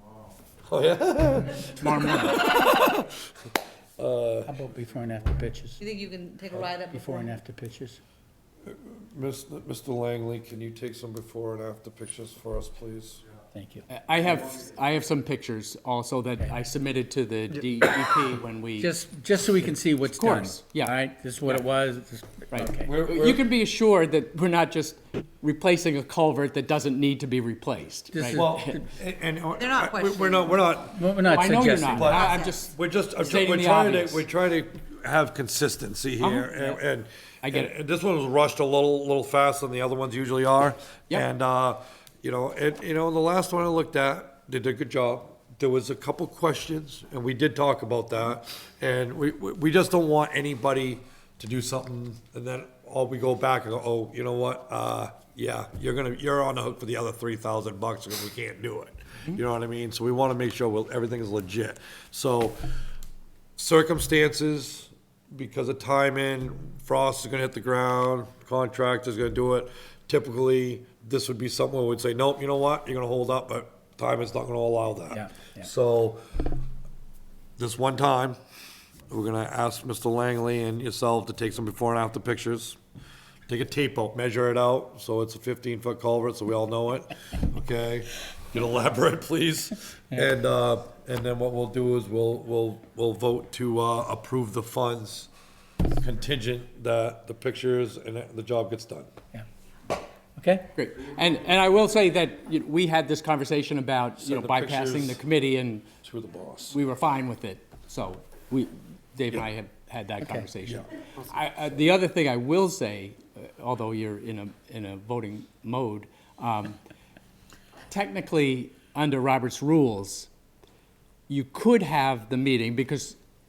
Oh, yeah? tomorrow morning. How about before and after pictures? You think you can take a ride up? Oh, Before and after pictures? Mr. Langley, can you take some before and after pictures for us, please? Thank you. I have, I have some pictures also that I submitted to the DEP when we, Just, just so we can see what's done. course, yeah. All right, this is what it was, this- okay. right. We're- You we're- can be assured that we're not just replacing a culvert that doesn't need to be replaced, This right? is- Well, and. uh, They're not I- we- We're questioning. not, we're not, Well, We're not I know you're suggesting. not, that. I- I'm just, we're just, I'm tr- Stating we're the trying obvious. to, we're trying to have consistency here, Uh-huh. and, and. I get and- it. And this one was rushed a little, little faster than the other ones usually are. Yep. And, uh, you know, it, you know, the last one I looked at, they did a good job. There was a couple questions, and we did talk about that, and we, we, we just don't want anybody to do something, and then, all we go back and go, oh, you know what, uh, yeah, you're gonna, you're on the hook for the other three thousand bucks, because we can't do it. Mm-hmm. You know what I mean? So we wanna make sure, well, everything is legit. So, circumstances, because of timing, frost is gonna hit the ground, contractor's gonna do it. Typically, this would be something where we'd say, nope, you know what, you're gonna hold up, but time is not gonna allow Yeah, that. yeah. So, this one time, we're gonna ask Mr. Langley and yourself to take some before and after pictures. Take a tape out, measure it out, so it's a fifteen-foot culvert, so we all know it, okay? Get elaborate, please. And, uh, and then what we'll do is we'll, we'll, we'll vote to, uh, approve the funds contingent that the pictures and that the job gets done. Yeah. Okay? Great. And, and I will say that you know, we had this conversation about, you know, Send the bypassing the pictures. committee and To the boss. we were fine with it, so we, Dave and I have had that conversation. I, I- the other thing I will say, uh, although you're in a, in a voting mode, um, technically, under Robert's rules, you could have the meeting, because